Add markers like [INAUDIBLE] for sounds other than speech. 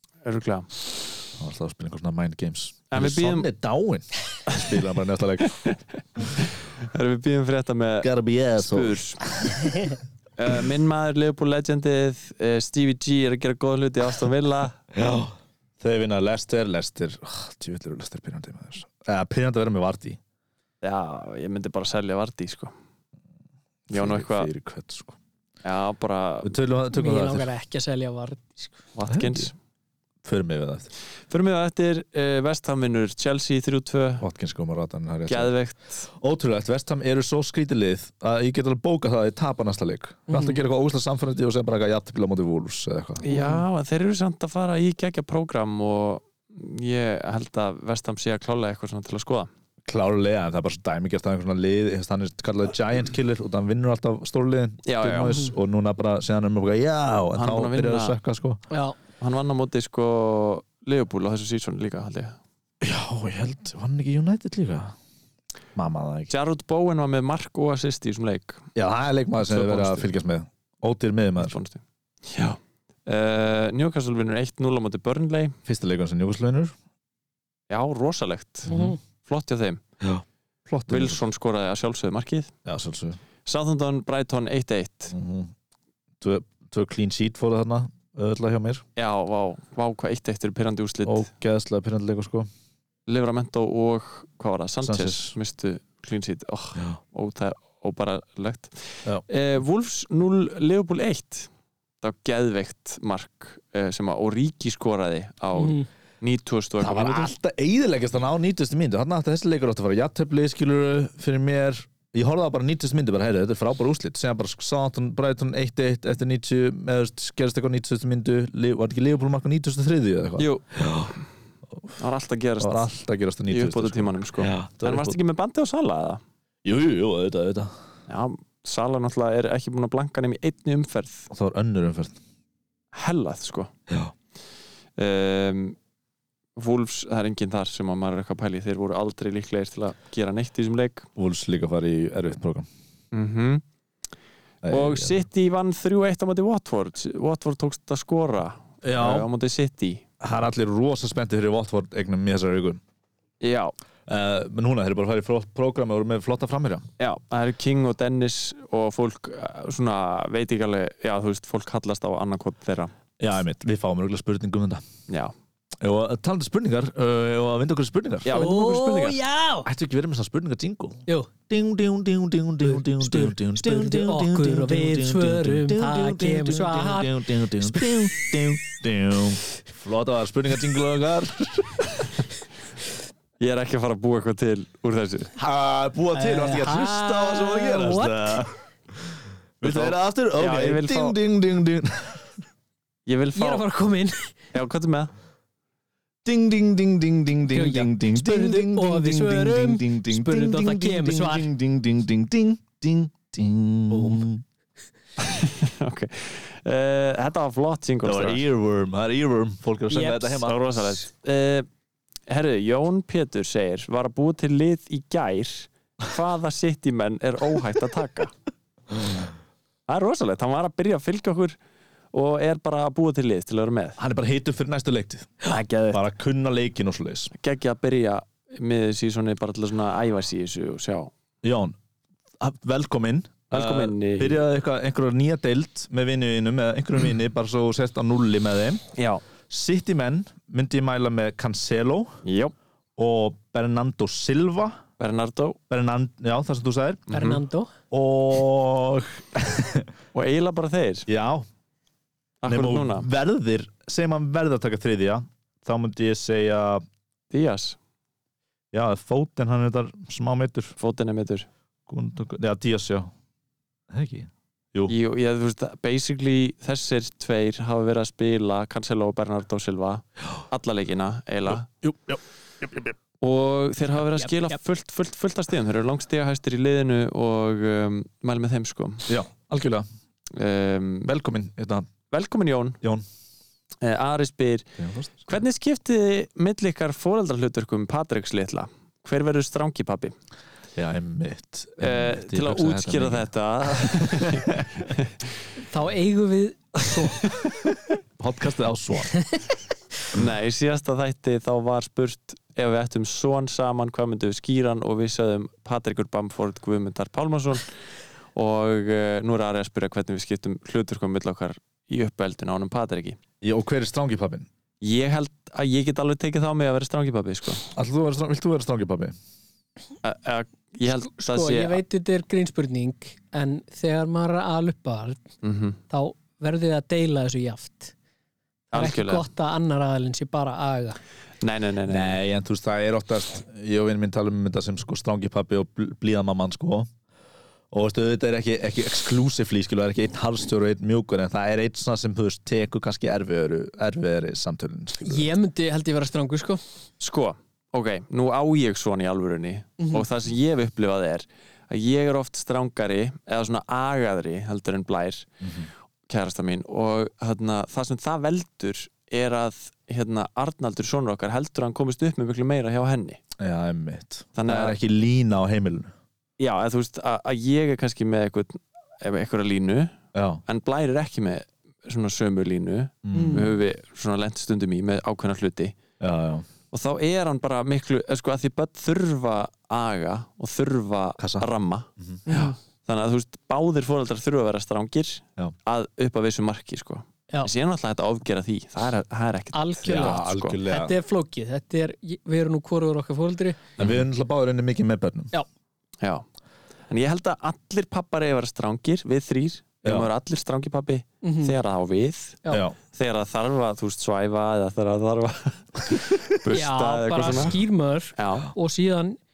öruglega Það var alltaf að spila einhver svona mind games En við Sann býðum- er [LAUGHS] dáin Spila hann bara næsta leik Erum við býðum fyrir þetta með Gotta be spurs [LAUGHS] uh, Minn maður Liverpool legendið uh, Stevie G er að gera góð hluti Aston Villa Já, þegar vinna Lester, Lester oh, Tjúvillir og Lester pyrrandi maður Eh, Pyrrandi að vera með Vardí Já, ég myndi bara selja Vardí sko Já, Fyrir- nú eitthvað Fyrir hvert sko Já, bara Við tölum- tökum Mér það eftir langar ekki að selja vart sko. Watkins Förum við það eftir Fyrir mig á eftir uh, Vesthamvinnur Chelsea 3-2 Watkins kom að ratan það er rétt. Geðveikt Ótrúlegt, Vestham eru svo skrítilið að ég get alveg bókað það að ég tapa næsta leik mm -hmm. Alltaf gera eitthvað ógæslega samfærandi og sem bara eitthvað jafntbíla móti vúlus eða eitthvað Já, en þeir eru samt að fara í gegja prógram og ég held að Vestham sé að klála eitthvað svona til að skoða Klárlega, en það er bara svo dæmigert að einhvern svona lið þess að hann er kallaði Giant Killer og hann vinnur alltaf stórliðin Já, já, já. Dunamis, og núna bara segja hann um eitthvað já en Hann er þá búinn að byrjar það að vinna- sökka sko Já, Hann vann á móti sko Leopold á þessu sísónu líka, held ég Já, ég held, var hann ekki United líka? Mamma það ekki Jarrod Bowen var með mark og assist í þessum leik Já, það er leikmaður sem Tvö við verðum að bónusstig. fylgjast með Ódýr miðmaður, Bónusti. Já uh, Newcastle vinnur 1-0 á móti Burnley fyrsta leikun sem Njókuslaunur Já, rosalegt, Mhm. flott hjá þeim Flott Wilson skoraði að sjálfsögðu markið Já, svolsum Southampton Brighton 1-1 mm tvö, tvö clean sheet fóru þarna öðvöldlega hjá mér, Já, vá, vá hvað 1-1 eru pyrrandi úrslit ógeðslega pyrrandilega sko Livramento og hvað var það, Sanchez, Sanchez. mistu clean sheet oh, Já. og það er óbaralegt Já. uh, Wolves 0 Liverpool 1 það var geðveikt mark uh, sem að Origi skoraði á mm. 90 og það eitthvað var mínútur. alltaf eiðilegast þannig á 90. myndu, þannig að þessi leikur átti að fara játtöfli skilur fyrir mér ég horfði á bara 90. myndu, bara heyrðu, þetta er frábæra úrslit sem bara Southampton, Brighton 1-1 eftir 90, eða þú veist, gerist eitthvað á 90. myndu var ekki Liverpool marka 93 eða eitthvað Jú, það var alltaf að gerast það var alltaf að gerast á í 90. uppbóta tímanum sko. það en var varst ekki ekki með bandi á Sala eða? jú, jú, jú, auðvitað, auðvitað Já, Sala náttúrulega er ekki búin að blanka nefn í einni umferð það var önnur umferð hellað sko Já. um, Wolves, það er enginn þar sem að maður er eitthvað að pæli þeir voru aldrei líklegir til að gera neitt í þessum leik Wolves líka fari í erfitt program Mhm. -hmm. Nei, og já. City vann 3-1 á móti Watford Watford tókst að skora eh, Já, á móti City það er allir rosa spenntið fyrir Watford eignum í þessari viku Já, uh, Men núna, þeir eru bara að fara í prógrami og eru með flotta framherja Já, það eru King og Dennis og fólk eh, svona veit ekki alveg, já þú veist, fólk hallast á annarkot þeirra. Já, ég mitt, við fáum röglega spurningum um þetta Já, Og talandi spurningar, uh, og að vinda okkur í spurningar já, Ó, við erum okkur spurningar. já Ættu ekki verið með svona spurningar jingle? Jú. Ding, ding, ding, ding, ding, ding, ding, ding, Spurðu ding, okkur ding, og við ding, svörum, ding, ding, það kemur ding, svar. ding, ding, ding, ding, ding, ding, ding. Flotta var spurningar jingle okkar Ég er ekki að fara að búa eitthvað til úr þessu. Ha, Búa til, varstu ekki að Eh, hlusta á það sem var að ha, gerast what? eða? Viltu heyra það aftur? Já, ég vil Ok, fá- ding, ding, ding, ding Ég vil Ég er fá að fara að koma inn Já, hvað er með? Ding, ding, ding, ding, ding, ding, Já, já. ding, ding Spurðu ding, ding, og ding, við ding, svörum. ding, ding, ding, Spurðu ding, og það ding, kemur ding, svar. ding, ding, ding, ding, ding, ding, ding. Búm. [LAUGHS] Ok uh, Þetta var flott jingle Það var strákar. earworm, það er earworm Fólk er að segja Jeps. þetta heima Það var rosalegt uh, Herru, Jón Pétur segir Var að búa til lið í gær Hvaða sitt menn er óhægt að taka Það er rosalegt Hann var að byrja að fylgja okkur Og er bara að búa til lið til að vera með Hann er bara heitur fyrir næstu leiktið Bara Bara að kunna leikin og svo leis Gekkja að byrja með sísoni Bara til að svona æfa sig í þessu og sjá Jón, velkomin Velkomin í- Byrjaði eitthvað- einhverja nýja deild með vinnuðinum eða einhverjum [CLEARS THROAT] vini bara svo sérst á nulli með þeim Já, City menn myndi ég mæla með Cancelo já, og Bernardo Silva Bernardo Bernand, já, það sem þú sagðir Mhm. Fernando og Og eiginlega bara þeir já, Akkur núna, nema verðir segjum hann verður að taka þriðja þá myndi ég segja, Díaz, já, Fóten hann er þar smá meitur, fótinn er mittur já, Días, já það ekki, jú, Jú, ég, þú veist, basically þessir tveir hafa verið að spila Cancelo og Bernardo Silva alla leikina, eiginlega jú, jú, jú, jú, jú. og þeir hafa verið að Jep, skila jep. fullt, fullt, fullt af stíðum þeir eru langstíðahæstir í liðinu og um, mæli með þeim sko já, algjörlega um, velkomin, þetta, Velkomin Jón Jón. Eh, Ari spyr, hvernig skiptiði milli ykkar fóreldrahluturkum Patriks litla? Hver verður strángipappi? já, einmitt, Eh, einmitt ég til að hugsaði útskýra mikið. þetta, Þá eigum við podcastið á svo [LAUGHS] Nei, í síðasta þætti þá var spurt ef við ættum son saman hvað myndum við skýran og við sagðum Patrikur Bamford Guðmundar Pálmarsson og uh, nú er Ari að spyrja hvernig við skiptum hluturkum mill okkar í uppeldun ánum Patriki já, og hver er strángipappin? Ég held að ég get alveg tekið þá með að vera strangipabbi sko. Vilt þú vera strángipappin? Eh, eh, Ég held að Sko, [LAUGHS] það sé ég veit þetta er grínspurning en þegar maður er að alupa Mhm, þá verður þið að deila þessu jaft Það er ekki Algjörlega. gott að annar aðalinn sé bara aga Nei, nei, nei, nei. Nei, en þú veist, það er oftast ég og vinn minn tala um þetta sem sko strángi pappi og bl- blíða mamman sko og veistu, þetta er ekki, ekki exclusively skilu, það er ekki einn harðstjóru og einn mjúkur en það er einn svona sem, þú veist, tekur kannski erfiðari, erfiðari samtölin skilu. Ég myndi held ég vera strangur sko Sko, ok, nú á ég svona í alvörunni Mhm. og það sem ég hef upplifað er að ég er oft strangari eða svona agaðri heldur en blær Mhm. kærasta mín og hérna, það sem það veldur er að hérna, Arnaldur sonur okkar heldur að hann komist upp með miklu meira hjá henni Já, emmitt Þannig Það er að- ekki lína á heimilinu Já, eða þú veist að, að ég er kannski með eitthvað, eitthvað línu Já, en blær er ekki með svona sömu línu mm. við höfum við svona lent stundum í með ákveðna hluti já, já, og þá er hann bara miklu eh, sko, að því börn þurfa aga og þurfa Kassa. Mhm. ramma Já. þannig að þú veist, báðir fóreldrar þurfa að vera strángir Já. að upp að vissu marki sko. Já. en síðan alltaf þetta ofgera því það er, það er ekkert já, Algjörlega sko. algjörlega Þetta er flókið, þetta er, við erum nú hvoruður okkar fóreldri En við erum alltaf báður inni mikið með börnum Já. en ég held að allir pappar eigi að vera strángir, við þrýr við Já. erum að vera allir strángir pappi Mhm. þegar það á við, Já. Já, þegar það þarf að þú veist svæfa eða þegar það þarf að busta [LAUGHS] Já, eða bara eitthvað svona skýrmör Já. og síðan